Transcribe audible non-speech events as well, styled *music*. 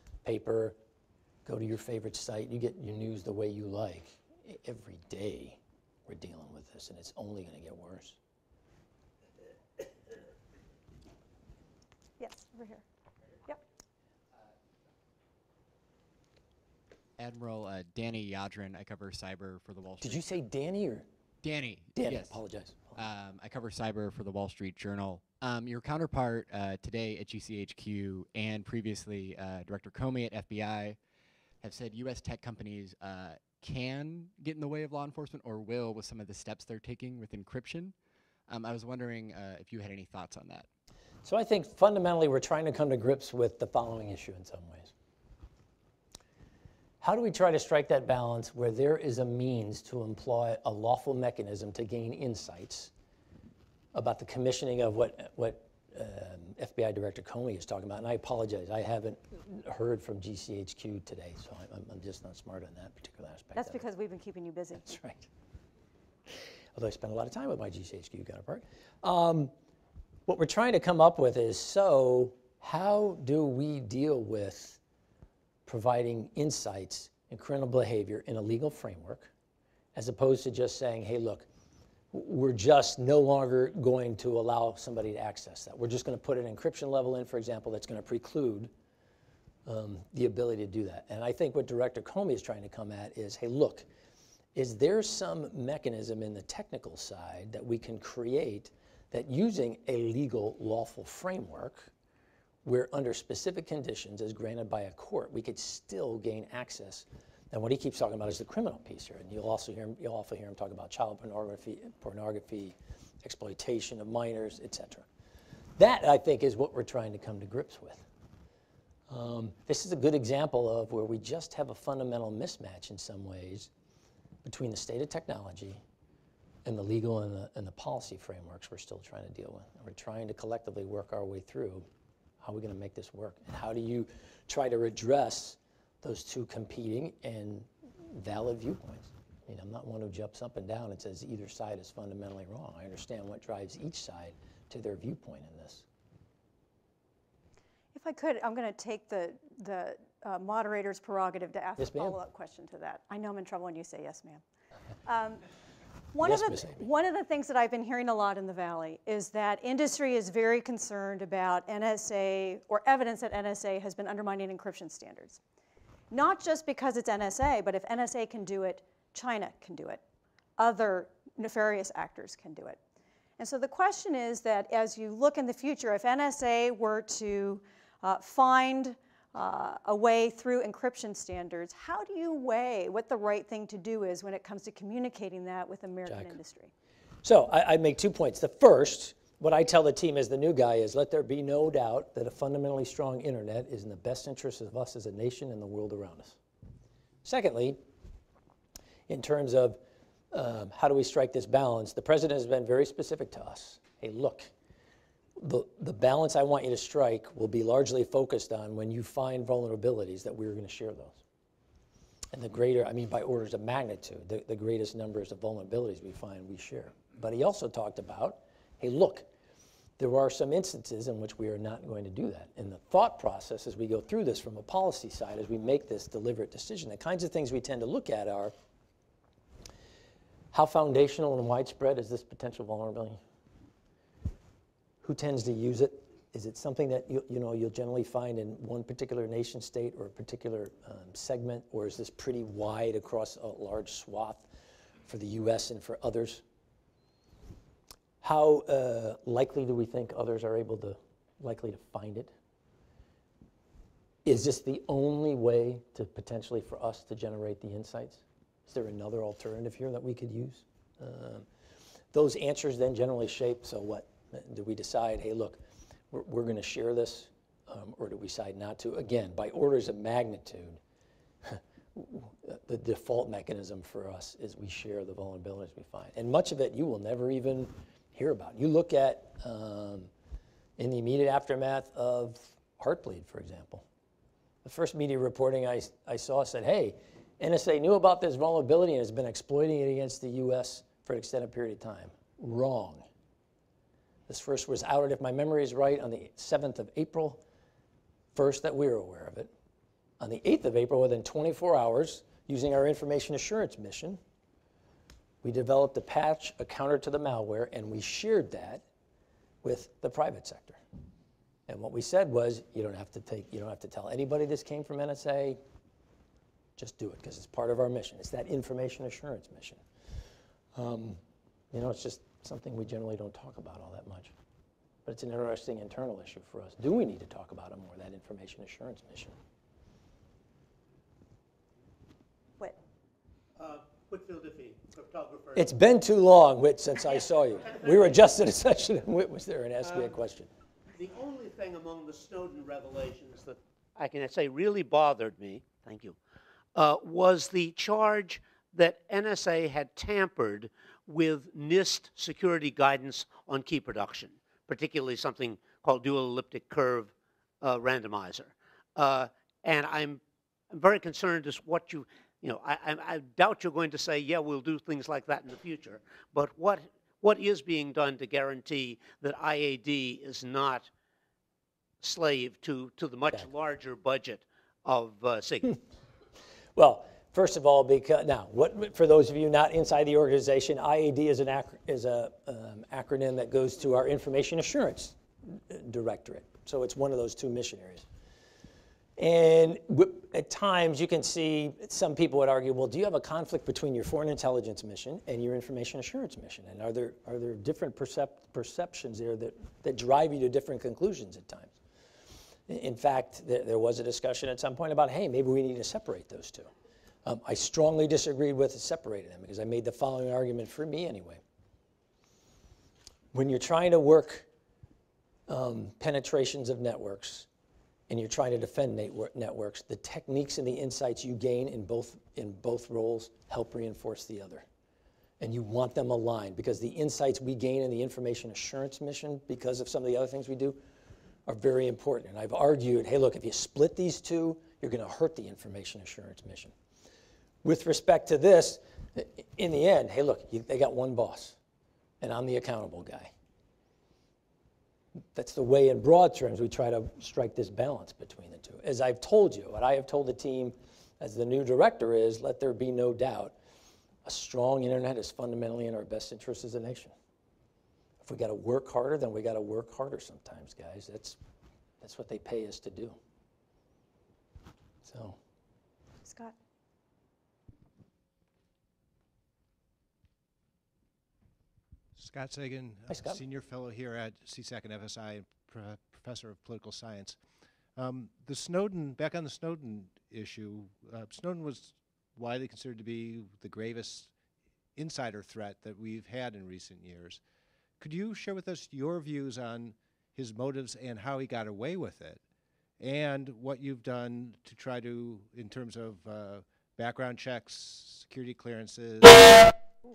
paper, go to your favorite site, you get your news the way you like. Every day we're dealing with this, and it's only going to get worse. Yes, over here. Yep. Admiral uh, Danny Yadron. I cover cyber for the Wall Street. Did you say Danny or Danny? Danny? Yes. Apologize. Um, I cover cyber for the Wall Street Journal. Um, your counterpart uh, today at GCHQ and previously uh, Director Comey at FBI have said U.S. tech companies uh, can get in the way of law enforcement or will with some of the steps they're taking with encryption. Um, I was wondering uh, if you had any thoughts on that. So I think fundamentally we're trying to come to grips with the following issue in some ways. How do we try to strike that balance where there is a means to employ a lawful mechanism to gain insights about the commissioning of what, what um, FBI Director Comey is talking about? And I apologize, I haven't heard from GCHQ today, so I'm, I'm just not smart on that particular aspect. That's of it. because we've been keeping you busy. That's right. Although I spend a lot of time with my GCHQ counterpart. Um, what we're trying to come up with is so, how do we deal with providing insights in criminal behavior in a legal framework, as opposed to just saying, hey, look, we're just no longer going to allow somebody to access that. We're just going to put an encryption level in, for example, that's going to preclude um, the ability to do that. And I think what Director Comey is trying to come at is, hey, look, is there some mechanism in the technical side that we can create that using a legal lawful framework where under specific conditions as granted by a court we could still gain access. And what he keeps talking about is the criminal piece here. And you'll also hear him, you'll also hear him talk about child pornography pornography exploitation of minors etc that i think is what we're trying to come to grips with. Um, this is a good example of where we just have a fundamental mismatch in some ways between the state of technology and the legal and the, and the policy frameworks we're still trying to deal with. And we're trying to collectively work our way through how are we going to make this work? And how do you try to address those two competing and valid viewpoints? I mean, I'm not one who jumps up and down and says either side is fundamentally wrong. I understand what drives each side to their viewpoint in this. If I could, I'm going to take the, the uh, moderator's prerogative to ask Yes, a follow-up question to that. I know I'm in trouble when you say yes, ma'am. Um, One Yes, of the, one of the things that I've been hearing a lot in the Valley is that industry is very concerned about NSA, or evidence that NSA has been undermining encryption standards. Not just because it's NSA, but if NSA can do it, China can do it. Other nefarious actors can do it. And so the question is that as you look in the future, if NSA were to uh, find uh, a way through encryption standards, how do you weigh what the right thing to do is when it comes to communicating that with American Jack. industry? So I, I make two points. The first, what I tell the team as the new guy is let there be no doubt that a fundamentally strong internet is in the best interest of us as a nation and the world around us. Secondly, in terms of um, how do we strike this balance, the president has been very specific to us. Hey, look, the, the balance I want you to strike will be largely focused on when you find vulnerabilities that we're going to share those. And the greater, I mean, by orders of magnitude, the, the greatest numbers of vulnerabilities we find, we share. But he also talked about, hey, look, there are some instances in which we are not going to do that. And the thought process as we go through this from a policy side, as we make this deliberate decision, the kinds of things we tend to look at are how foundational and widespread is this potential vulnerability? Who tends to use it? Is it something that you, you know you'll generally find in one particular nation state or a particular um, segment, or is this pretty wide across a large swath for the U.S. and for others? How uh, likely do we think others are able to likely to find it? Is this the only way to potentially for us to generate the insights? Is there another alternative here that we could use? Um, those answers then generally shape so what? Do we decide, hey, look, we're, we're going to share this, um, or do we decide not to? Again, by orders of magnitude, *laughs* the default mechanism for us is we share the vulnerabilities we find. And much of it you will never even hear about. You look at um, in the immediate aftermath of Heartbleed, for example. The first media reporting I, I saw said, hey, NSA knew about this vulnerability and has been exploiting it against the US for an extended period of time. Wrong. This first was outed, if my memory is right, on the 7th of April, first that we were aware of it. On the 8th of April, within 24 hours, using our information assurance mission, we developed a patch, a counter to the malware, and we shared that with the private sector. And what we said was, you don't have to take, you don't have to tell anybody this came from NSA. Just do it because it's part of our mission. It's that information assurance mission. Um, you know, it's just something we generally don't talk about all that much. But it's an interesting internal issue for us. Do we need to talk about it more, that information assurance mission? What? Uh, Whitfield Diffie, cryptographer. It's been too long, Whit, since I saw you. *laughs* We were just in a session and Whit was there and asked me a question. The only thing among the Snowden revelations that I can say really bothered me, thank you, uh, was the charge that NSA had tampered with NIST security guidance on key production, particularly something called dual elliptic curve uh, randomizer. Uh, and I'm, I'm very concerned as what you, you know, I, I, I doubt you're going to say, yeah, we'll do things like that in the future. But what, what is being done to guarantee that IAD is not slave to, to the much larger budget of uh, SIGINT? *laughs* Well, first of all, because now, what for those of you not inside the organization, IAD is an is a um, acronym that goes to our Information Assurance Directorate. So it's one of those two mission areas. And w- at times, you can see some people would argue, well, do you have a conflict between your foreign intelligence mission and your information assurance mission? And are there are there different percep- perceptions there that that drive you to different conclusions at times? In fact, there, there was a discussion at some point about, hey, maybe we need to separate those two. Um, I strongly disagreed with separating them because I made the following argument for me anyway. When you're trying to work um, penetrations of networks and you're trying to defend network, networks, the techniques and the insights you gain in both, in both roles help reinforce the other. And you want them aligned because the insights we gain in the information assurance mission, because of some of the other things we do, are very important. And I've argued, hey, look, if you split these two, you're going to hurt the information assurance mission. With respect to this, in the end, hey, look, you, they got one boss, and I'm the accountable guy. That's the way, in broad terms, we try to strike this balance between the two. As I've told you, what I have told the team as the new director is let there be no doubt a strong internet is fundamentally in our best interest as a nation. If we got to work harder, then we got to work harder sometimes, guys. That's, that's what they pay us to do. So, Scott? Scott Sagan, Hi, Scott. senior fellow here at CISAC and FSI, and pro- professor of political science. Um, the Snowden, back on the Snowden issue, uh, Snowden was widely considered to be the gravest insider threat that we've had in recent years. Could you share with us your views on his motives and how he got away with it, and what you've done to try to, in terms of uh, background checks, security clearances,